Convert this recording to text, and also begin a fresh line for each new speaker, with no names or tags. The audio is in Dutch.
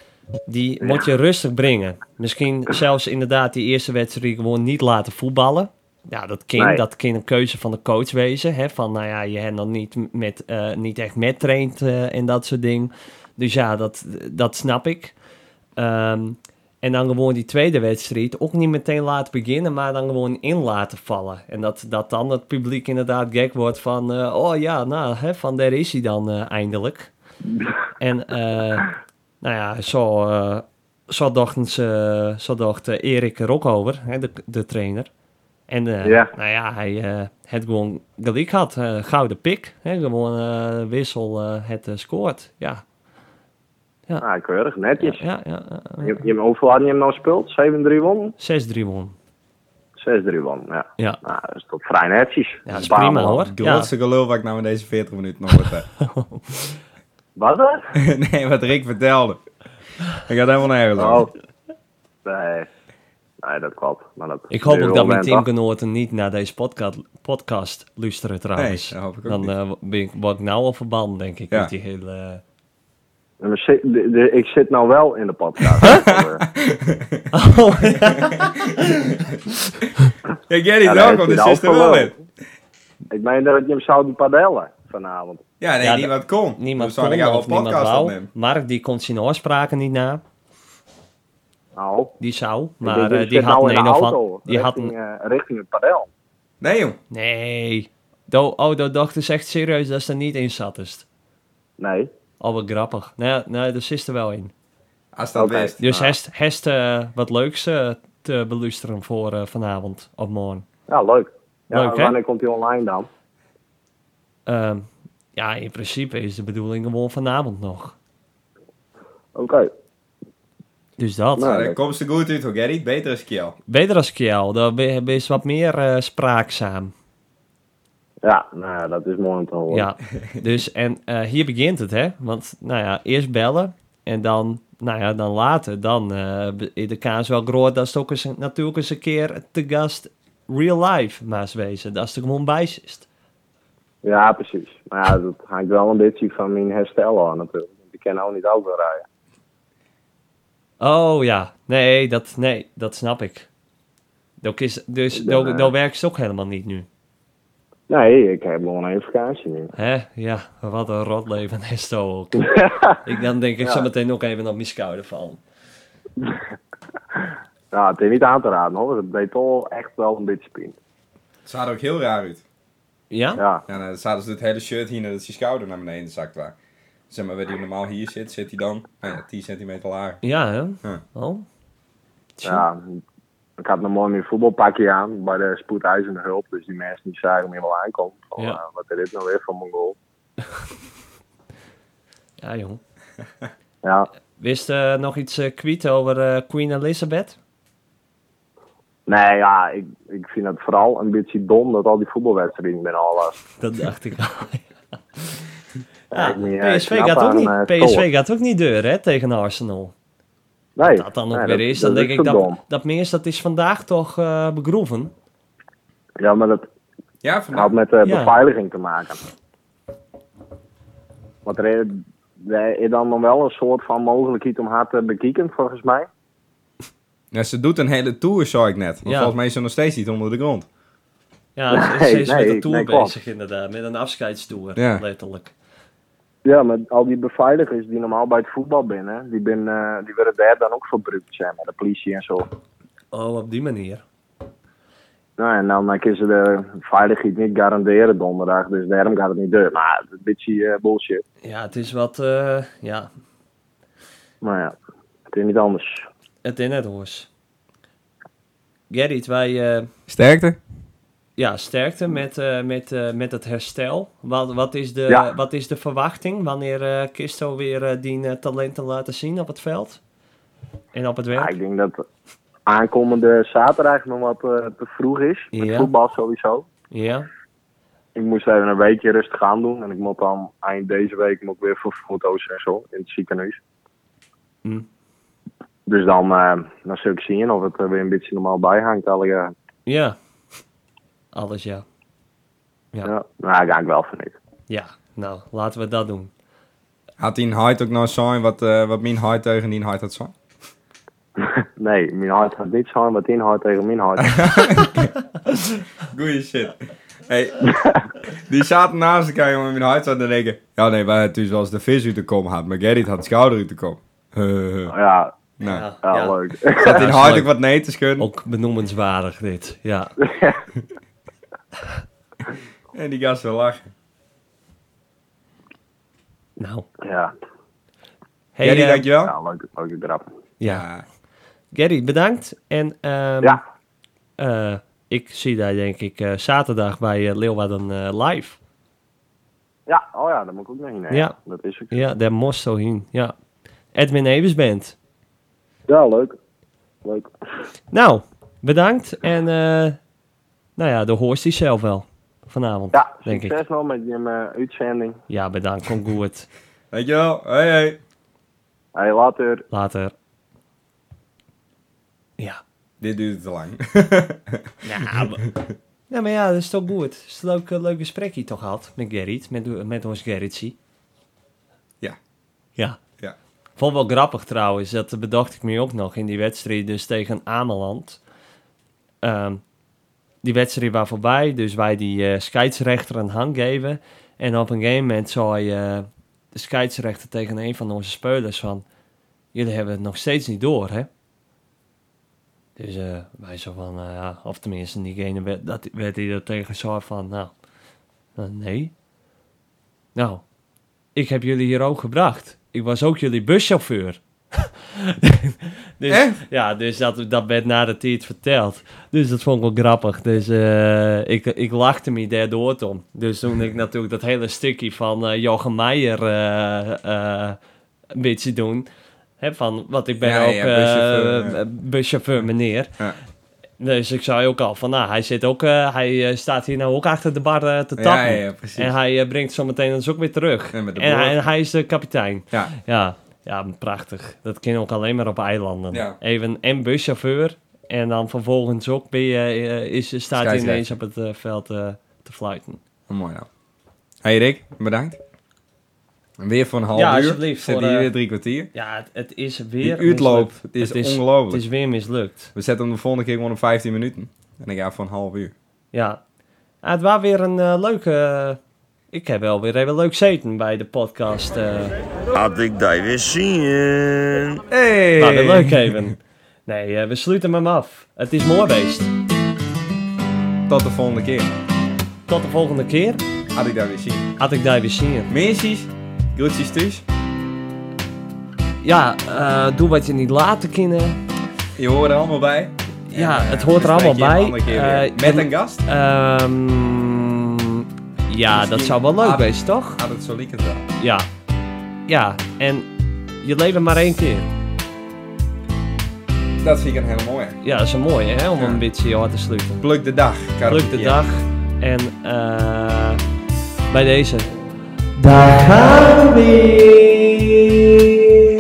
die moet je rustig brengen. Misschien zelfs inderdaad die eerste wedstrijd gewoon niet laten voetballen. Ja, dat kan,
Nee.
dat kan een keuze van de coach wezen. Hè? Van, nou ja, je hebt dan niet, met, eh, niet echt met traint eh, en dat soort dingen. Dus ja, dat, dat snap ik. Ehm, en dan gewoon die tweede wedstrijd ook niet meteen laten beginnen, maar dan gewoon in laten vallen. En dat, dat dan het publiek inderdaad gek wordt van, eh, oh ja, nou, hè, van daar is hij dan eh, eindelijk. en eh, nou ja, zo, eh, zo, dachten ze, zo dacht eh, Erik er ook over, hè, de, de trainer. En eh,
Ja.
nou ja, hij het had gewoon gelijk had, eh, gouden pik, hè, gewoon eh, wissel eh, het eh, scoort. Ja,
Ah, keurig, netjes.
ja, ja. ja, ja.
Je, je, hoeveel had je hem nou gespeeld? 7-3 won?
6-3 won.
6-3 won, ja.
Ja.
Nou, dat is toch vrij netjes.
Ja, dat is
Een paar
prima
man.
hoor.
Het
Ja.
grootste gelul wat ik nou in deze 40 minuten nog hoort heb.
Wat? hè?
nee, wat Rick vertelde. Ik had helemaal nergens
Oh.
over.
Nee. Nee, dat klopt. Maar dat
Ik hoop ook dat mijn
moment af-
teamgenoten niet naar deze podcast, podcast luisteren trouwens.
Nee, dat hoop ik ook
Dan
niet.
eh, ben ik, word ik nou al verband, denk ik,
Ja.
met die hele...
En we zit- de- de- Ik zit nou wel in de podcast.
Oh Ja, Gerry,
Ja, daar
welkom. Dit
heeft hij de
is er wel
alcohol.
in.
ik meen dat je hem zou padellen vanavond.
Ja, nee,
Ja,
niemand kon.
Niemand
Dus we zouden
kon
jou
of niemand
podcast
wou.
opnemen.
Mark, die komt zijn oorspraken niet na.
Nou,
Die zou,
ik
maar
denk,
eh,
ik
die
zit
had
nou in
een
de
of
auto
an- Die had
richting,
een...
eh, richting het padel.
Nee, joh.
Nee. Do, oh, dat dacht dus echt serieus dat ze er niet in zat. is.
Nee.
Oh, wat grappig. Nee, nee, er zit er wel in.
Als dat
Oké.
wist.
Dus
Nou,
hest, hest eh, wat leuks eh, te belusteren voor eh, vanavond of morgen.
Ja, leuk. Ja,
Leuk, hè?
wanneer komt die online dan?
Ehm, ja, in principe is de bedoeling gewoon vanavond nog.
Oké.
Dus dat.
Nou,
Nou, dat komt ze goed uit hoor, Gerrit. Beter is Kiel.
Beter als Kjell, daar ben ben je wat meer eh, spraakzaam.
Ja, nou ja, dat is mooi om te horen.
Ja, dus en eh, hier begint het, hè? Want, nou ja, eerst bellen en dan, nou ja, dan later. Dan eh, be- is de kaas wel groot dat ze ook eens, natuurlijk eens een keer te gast real life maas wezen. Dat is de gewoon bij zit.
Ja, precies. Maar ja, dat hangt wel een beetje van mijn herstel aan natuurlijk. Want Ik kan ook niet auto rijden.
Oh ja, nee, dat, nee, dat snap ik. Dat is, dus
Ik ben,
dat
eh,
dat werkt ze ook helemaal niet nu.
Nee, ik heb gewoon een vakantie nu.
Hè? Ja, wat een rot leven is dat ook. ik dan denk ik zo meteen ook even op mijn schouder van.
Ja, het is niet aan te raden hoor. Het deed toch echt wel een beetje pijn.
Het zag er ook heel raar uit.
Ja?
Ja,
Ja, nou, dan zaten ze het hele shirt hier nadat zijn schouder naar beneden zakt waar. Zeg maar, waar die normaal hier zit, zit hij dan nou ja, 10 centimeter lager.
Ja, hè?
Ja.
Oh.
ja. Ik had nog mooi mijn voetbalpakje aan bij de spoedeisende hulp. Dus die mensen die zagen me wel aankomen. Van,
Ja.
eh, wat is dit nou weer voor mijn goal?
Ja, jong.
Ja.
Wist eh nog iets eh kwiet over eh, Queen Elizabeth?
Nee, ja, ik, ik vind het vooral een beetje dom dat al die voetbalwedstrijden ben al was.
Dat dacht ik al. Ah, ja,
ik niet, eh,
PSV,
knap
gaat ook
aan,
niet,
eh,
PSV
scoren.
gaat ook niet deur hè, tegen Arsenal.
Nee,
Dat dan ook
nee,
weer is, dan denk ik
te
dat,
dom.
dat minst dat is vandaag toch eh, begroeven.
Ja, maar dat,
Ja,
Het had
vandaag.
met de
Ja.
beveiliging te maken. Want er is, er is dan nog wel een soort van mogelijkheid om haar te bekijken, volgens mij.
Ja, ze doet een hele tour, zag ik net. Maar
Ja.
volgens mij is ze nog steeds niet onder de grond.
Ja, ze-
Nee,
ze is met
nee,
een tour
nee, klopt.
bezig inderdaad, met een afscheidstour
Ja.
letterlijk.
Ja, maar al die beveiligers die normaal bij het voetbal binnen, die, ben, eh, die werden daar dan ook verbruikt, zeg maar, de politie en zo.
Oh, op die manier.
Nou, en dan eh, kunnen ze de veiligheid niet garanderen donderdag, dus daarom gaat het niet door. Maar het is een beetje eh, bullshit.
Ja, het is wat, eh, ja,
Maar ja, het is niet anders.
het in het hoors. Gerrit, wij... eh,
Sterkte?
Ja, sterkte met, eh, met, eh, met het herstel. Wat, wat, is de,
Ja.
wat is de verwachting wanneer eh Kisto weer eh, die eh, talenten laten zien op het veld? En op het
Ja,
werk?
Ah, ik denk dat aankomende zaterdag nog wat eh, te vroeg is, met
Ja.
voetbal sowieso.
Ja,
ik moest even een weekje rustig aan doen. En ik moet dan eind deze week moet ik weer voor foto's en zo in het ziekenhuis.
Hm.
Dus dan, eh, dan zul ik zien of het er weer een beetje normaal bij hangt. Alle, ja.
ja. Alles ja.
Ja. Nou, daar ga ik wel van niet.
Ja, nou, laten we dat doen.
Had die een height ook nou zijn wat, eh, wat mijn height tegen die height had zijn?
Nee, mijn hart gaat niet zijn wat in hart tegen mijn hart.
Goeie shit. Hey, die zaten naast elkaar, jongen, mijn hart zat te denken. Ja, nee, wij hadden dus wel eens de vis uit de kom gehad, maar Gerrit had schouder uit de kom. Huh.
ja,
Nou,
Ja,
ja,
ja.
leuk.
zat die
is
hart
leuk.
ook wat nee te schudden.
Ook benoemenswaardig dit, ja.
En die gast wil lachen.
Nou,
ja.
hey,
Gerrit,
eh,
dankjewel.
ja, leuke, leuke grap.
ja.
Ja.
Gerrit, bedankt. En ehm,
Ja,
eh, ik zie daar denk ik eh, zaterdag bij eh, Leeuwarden eh, live.
ja, oh ja, dat moet ik ook nog in. hè.
Ja.
Dat is ook.
Ja, daar moest zo heen, ja. Edwin Evers Band.
Ja, leuk. Leuk.
Nou, bedankt. En eh, nou ja, de hoort hij zelf wel vanavond,
Ja,
denk ik.
succes nog met je eh, uitzending.
Ja, bedankt. Kom goed.
Dankjewel. Hoi, hoi.
Hey, later.
Later. Ja.
Dit duurde te lang.
Nou, ja, maar ja, dat is toch goed. Het is een leuk, eh, leuk gesprekje toch gehad met Gerrit, met, met ons Gerritsie.
Ja.
Ja.
Ja.
Vond wel grappig trouwens, dat bedacht ik me ook nog in die wedstrijd, dus tegen Ameland. Ehm, die wedstrijd was voorbij, dus wij die eh, scheidsrechter een hang geven. En op een gegeven moment zei eh, de scheidsrechter tegen een van onze spelers van... Jullie hebben het nog steeds niet door, hè? Dus eh, wij zo van, eh, ja, of tenminste, diegene werd, dat, werd die er tegen zo van, nou, eh, nee. Nou, ik heb jullie hier ook gebracht. Ik was ook jullie buschauffeur. dus,
Echt?
Ja, dus dat, dat werd nadat hij het verteld. Dus dat vond ik wel grappig. Dus eh, ik, ik lachte me daardoor om. Dus toen ik natuurlijk dat hele stukje van eh Jochem Meijer eh, eh, een beetje doen. Hè, van, want ik ben
Ja,
ook
ja,
eh,
buschauffeur, ja.
buschauffeur meneer.
Ja.
Dus ik zei ook al van, nou, hij, zit ook, eh, hij eh, staat hier nou ook achter de bar eh, te tappen.
Ja, ja, precies.
En hij eh, brengt zometeen ons ook weer terug.
En met de
en,
boord.
hij, en hij is de kapitein.
Ja.
Ja, ja prachtig. Dat ken je ook alleen maar op eilanden.
Ja.
Even en buschauffeur. En dan vervolgens ook ben je, eh, is, staat hij
Scheidsrechter.
ineens op het eh, veld eh, te fluiten.
Mooi nou. Hey Rick, bedankt. Weer voor een half
Ja,
uur.
alsjeblieft,
Zitten
voor,
hier
eh,
weer drie kwartier.
Ja, het, het is
Die
weer...
uitloop,
mislukt.
het is,
het is
ongelooflijk.
Het is weer mislukt.
We zetten hem de volgende keer gewoon op 15 minuten. En dan gaan we voor een half uur.
Ja. Ah, het was weer een eh, leuke... ik heb wel weer even leuk zeten bij de podcast. eh.
Had ik daar weer zin in.
Hey!
Nou, dat leuk even. Nee, eh, we sluiten hem af. Het is mooi geweest.
Tot de volgende keer.
Tot de volgende keer.
Had ik daar weer zien.
Had ik daar weer zin in.
Meisjes, groetjes thuis.
Ja, eh, doe wat je niet laten kunnen.
Je hoort er allemaal bij.
Ja,
En, eh,
het hoort er
we
allemaal
spreken je een
bij.
andere keer weer.
Eh,
Met
en-
een gast.
Ehm, ja, dat zou wel leuk
Misschien-
zijn, toch?
Had het Ah, zo lekker wel.
Ah. Ja. Ja, en je leven maar één keer.
Dat vind ik een hele mooie.
Ja, dat is een mooie, hè, om
Ja.
een beetje je hart te sluiten.
Pluk de dag. Karel.
Druk de
Ja.
dag. En eh, bij deze.
Daar gaan we weer.